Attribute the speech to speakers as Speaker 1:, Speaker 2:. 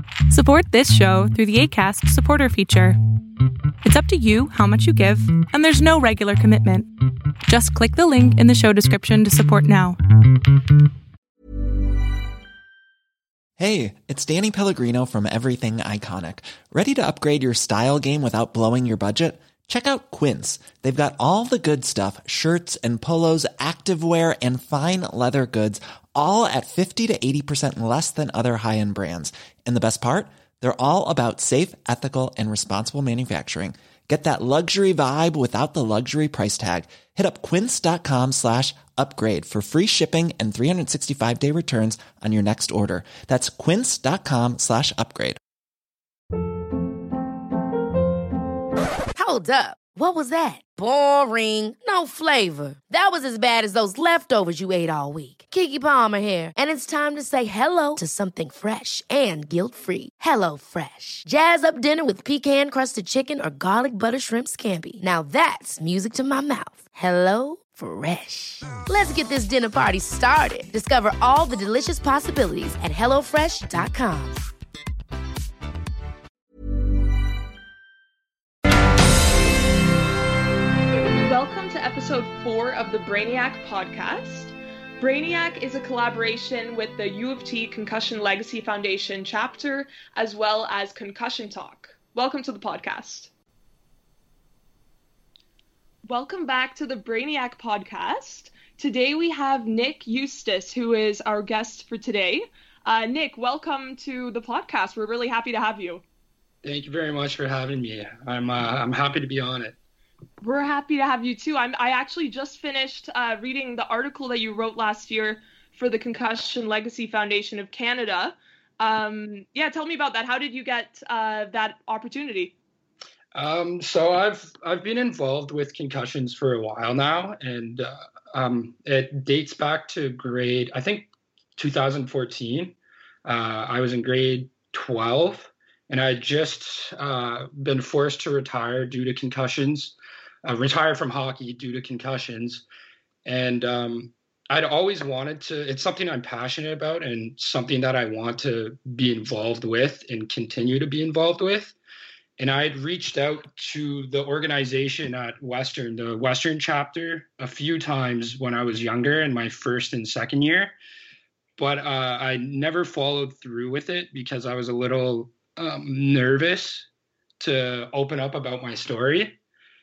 Speaker 1: Support this show through the ACAST supporter feature. It's up to you how much you give, and there's no regular commitment. Just click the link in the show description to support now.
Speaker 2: Hey, it's Danny Pellegrino from Everything Iconic. Ready to upgrade your style game without blowing your budget? Check out Quince. They've got all the good stuff shirts and polos, activewear, and fine leather goods, all at 50 to 80% less than other high end brands. And the best part? They're all about safe, ethical, and responsible manufacturing. Get that luxury vibe without the luxury price tag. Hit up quince.com slash upgrade for free shipping and 365 day returns on your next order. That's quince.com slash upgrade.
Speaker 3: Hold up. What was that? Boring. No flavor. That was as bad as those leftovers you ate all week. Keke Palmer here, and it's time to say hello to something fresh and guilt-free. Hello Fresh. Jazz up dinner with pecan-crusted chicken or garlic butter shrimp scampi. Now that's music to my mouth. Hello Fresh. Let's get this dinner party started. Discover all the delicious possibilities at hellofresh.com.
Speaker 4: Welcome to episode four of the Brainiac podcast. Brainiac is a collaboration with the U of T Concussion Legacy Foundation chapter, as well as Concussion Talk. Welcome to the podcast. Welcome back to the Brainiac podcast. Today we have Nick Eustace, who is our guest for today. Uh, Nick, welcome to the podcast. We're really happy to have you.
Speaker 5: Thank you very much for having me. I'm uh, I'm happy to be on it.
Speaker 4: We're happy to have you too. I'm I actually just finished uh, reading the article that you wrote last year for the Concussion Legacy Foundation of Canada. Um, yeah, tell me about that. How did you get uh, that opportunity?
Speaker 5: Um, so I've I've been involved with concussions for a while now, and uh, um, it dates back to grade I think 2014. Uh, I was in grade 12, and I had just uh, been forced to retire due to concussions uh, retired from hockey due to concussions. And um, I'd always wanted to, it's something I'm passionate about and something that I want to be involved with and continue to be involved with. And I had reached out to the organization at Western, the Western chapter, a few times when I was younger in my first and second year. But uh, I never followed through with it because I was a little um, nervous to open up about my story.